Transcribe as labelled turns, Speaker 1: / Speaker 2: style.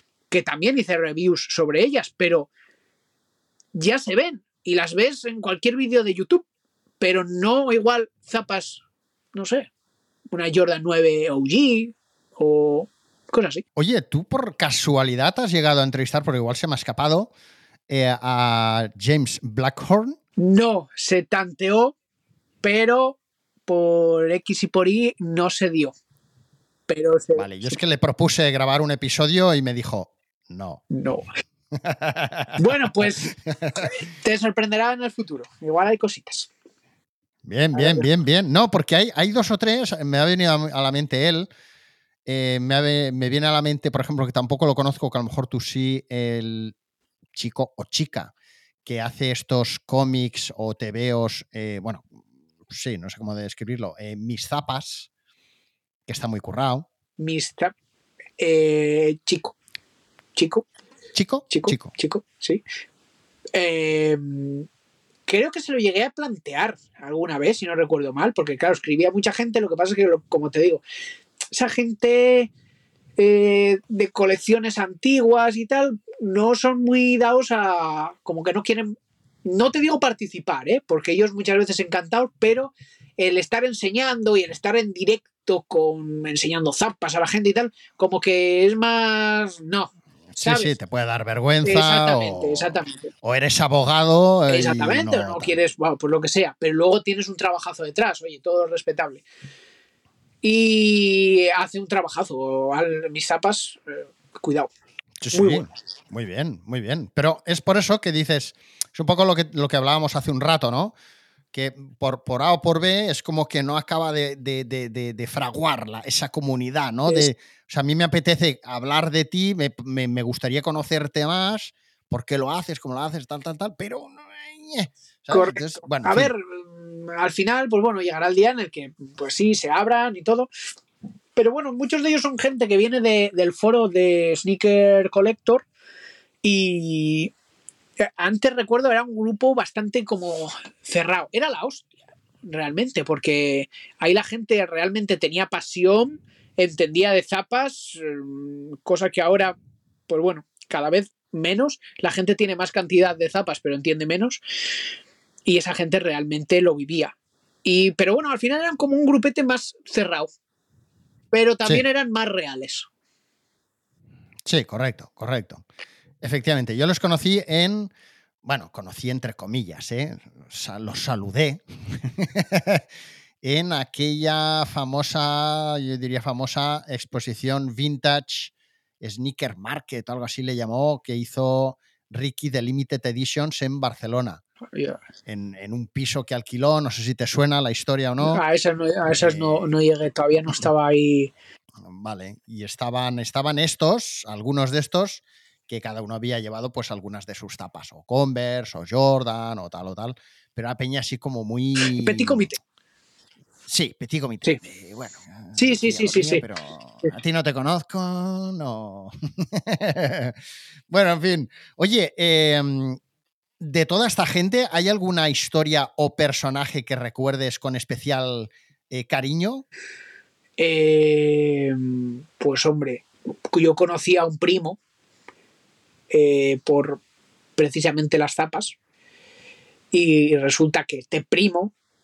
Speaker 1: que también hice reviews sobre ellas, pero ya se ven y las ves en cualquier vídeo de YouTube, pero no igual zapas, no sé, una Jordan 9 OG o cosas así.
Speaker 2: Oye, ¿tú por casualidad has llegado a entrevistar, porque igual se me ha escapado, eh, a James Blackhorn?
Speaker 1: No, se tanteó, pero por X y por Y no se dio. Pero se-
Speaker 2: Vale, yo es que le propuse grabar un episodio y me dijo, no.
Speaker 1: no. Bueno, pues te sorprenderá en el futuro. Igual hay cositas.
Speaker 2: Bien, bien, bien, bien. No, porque hay, hay dos o tres, me ha venido a la mente él. eh, me, ha me viene a la mente, por ejemplo, que tampoco lo conozco, que a lo mejor tú sí, el chico o chica que hace estos cómics o tebeos, eh, bueno, sí, no sé cómo describirlo, eh, mis zapas, que está muy currado.
Speaker 1: Mr. Eh, chico. Chico.
Speaker 2: Chico,
Speaker 1: Chico.
Speaker 2: chico.
Speaker 1: Chico, sí. Creo que se lo llegué a plantear alguna vez, si no recuerdo mal, porque claro, escribía mucha gente, lo que pasa es que, como te digo, esa gente eh, de colecciones antiguas y tal, no son muy dados a, como que no quieren, no te digo participar, ¿eh? porque ellos muchas veces encantados, pero el estar enseñando y el estar en directo con enseñando zapas a la gente y tal, como que es más, no.
Speaker 2: Sí,
Speaker 1: ¿sabes?
Speaker 2: sí, te puede dar vergüenza.
Speaker 1: Exactamente,
Speaker 2: o,
Speaker 1: exactamente.
Speaker 2: o eres abogado.
Speaker 1: Exactamente, o no quieres, bueno, pues lo que sea, pero luego tienes un trabajazo detrás, oye, todo es respetable. Y hace un trabajazo. Al, mis zapas, eh, cuidado.
Speaker 2: Sí,
Speaker 1: Muy
Speaker 2: sí.
Speaker 1: bueno.
Speaker 2: Muy bien, muy bien. Pero es por eso que dices, es un poco lo que, lo que hablábamos hace un rato, ¿no? Que por, por A o por B es como que no acaba de, de, de- de- de fraguar la- esa comunidad, ¿no?
Speaker 1: Es-
Speaker 2: De, o sea, a mí me apetece hablar de ti, me, me- me gustaría conocerte más, por qué lo haces, cómo lo haces, tal, tal, tal, pero... eh. Entonces, bueno,
Speaker 1: A
Speaker 2: fin.
Speaker 1: ver, mm, al final, pues bueno, llegará el día en el que, pues sí, se abran y todo. Pero bueno, muchos de ellos son gente que viene de- del foro de Sneaker Collector y antes recuerdo era un grupo bastante como cerrado. Era la hostia, realmente, porque ahí la gente realmente tenía pasión, entendía de zapas, mm, cosa que ahora, pues bueno, cada vez menos. La gente tiene más cantidad de zapas, pero entiende menos y esa gente realmente lo vivía. Y, pero bueno, al final eran como un grupete más cerrado, pero también
Speaker 2: Sí.
Speaker 1: eran más reales.
Speaker 2: Sí, correcto, correcto. Efectivamente, yo los conocí en, bueno, conocí entre comillas, ¿eh? Los saludé en aquella famosa, yo diría famosa exposición vintage Sneaker Market, algo así le llamó, que hizo Ricky de Limited Editions en Barcelona, en, en un piso que alquiló, no sé si te suena la historia o no.
Speaker 1: A esas, no, a esas no,
Speaker 2: Eh,
Speaker 1: no llegué, todavía no estaba ahí.
Speaker 2: Vale, y estaban, estaban estos, algunos de estos, que cada uno había llevado pues algunas de sus tapas, o Converse, o Jordan, o tal, o tal, pero era peña así como muy...
Speaker 1: Petit comité.
Speaker 2: Sí, petit comité.
Speaker 1: Sí.
Speaker 2: de, bueno,
Speaker 1: Sí, sí, sí, sí,
Speaker 2: ideología,
Speaker 1: sí.
Speaker 2: Pero a ti no te conozco, no. bueno, en fin. Oye, em, de toda esta gente, ¿hay alguna historia o personaje que recuerdes con especial eh, cariño?
Speaker 1: Eh, pues hombre, yo conocí a un primo eh, por precisamente las zapas. Y resulta que este primo